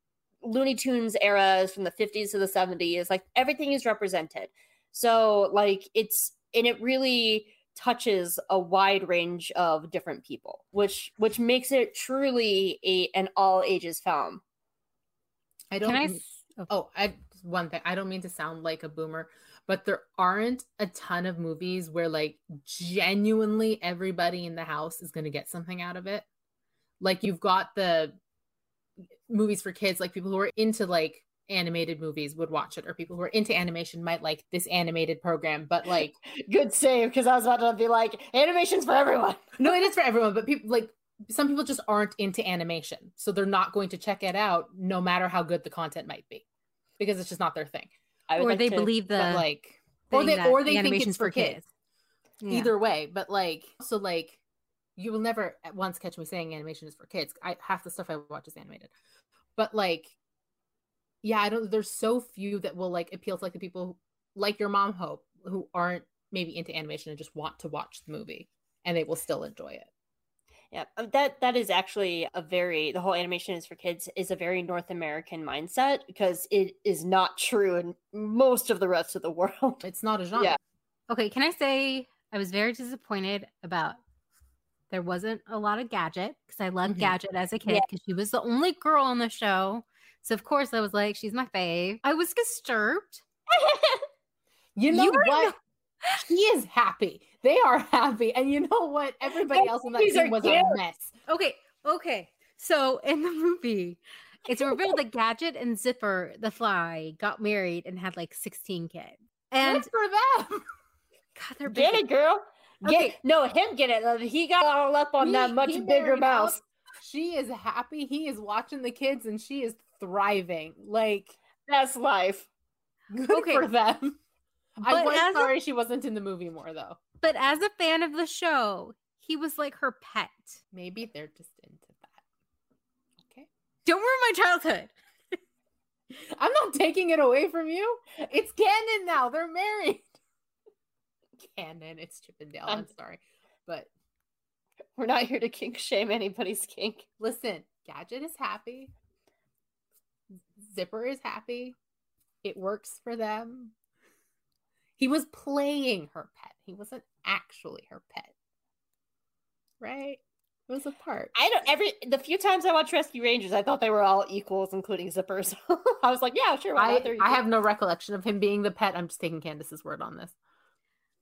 Looney Tunes eras from the 50s to the 70s, like everything is represented. So, like, it's and it really touches a wide range of different people, which which makes it truly a an all ages film. I don't. I, oh. oh, I one thing. I don't mean to sound like a boomer, but there aren't a ton of movies where like genuinely everybody in the house is going to get something out of it. Like you've got the movies for kids, like people who are into like animated movies would watch it, or people who are into animation might like this animated program. But like, good save because I was about to be like, animation's for everyone. no, it is for everyone, but people like some people just aren't into animation, so they're not going to check it out, no matter how good the content might be, because it's just not their thing. or like they to, believe the like, or they or they the think it's for kids. kids. Yeah. Either way, but like, so like, you will never at once catch me saying animation is for kids. I half the stuff I watch is animated, but like, yeah, I don't. There's so few that will like appeal to like the people who, like your mom hope who aren't maybe into animation and just want to watch the movie and they will still enjoy it. Yeah, uh, that that is actually a very the whole animation is for kids is a very North American mindset because it is not true in most of the rest of the world. It's not a genre. Yeah. Okay, can I say I was very disappointed about there wasn't a lot of Gadget because I loved mm-hmm. Gadget as a kid because yeah. she was the only girl on the show. So of course I was like, she's my fave. I was disturbed. you know you what? she is happy. They are happy. And you know what? Everybody else in that team was cute. a mess. Okay. Okay. So in the movie, it's revealed that Gadget and Zipper the Fly got married and had like 16 kids. And Good for them. God, they're get it, girl. Get okay. no him get it. Uh, he got all up on he, that much bigger mouse. She is happy. He is watching the kids and she is thriving. Like that's life. Good okay. for them. But I was sorry a, she wasn't in the movie more though. But as a fan of the show, he was like her pet. Maybe they're just into that. Okay. Don't ruin my childhood. I'm not taking it away from you. It's canon now. They're married. Canon. It's Chippendale. I'm, I'm sorry. But we're not here to kink shame anybody's kink. Listen, Gadget is happy. Zipper is happy. It works for them. He was playing her pet. He wasn't actually her pet. Right? It was a part. I don't every the few times I watched Rescue Rangers, I thought they were all equals, including Zippers. I was like, yeah, sure. I, I have no recollection of him being the pet. I'm just taking Candace's word on this.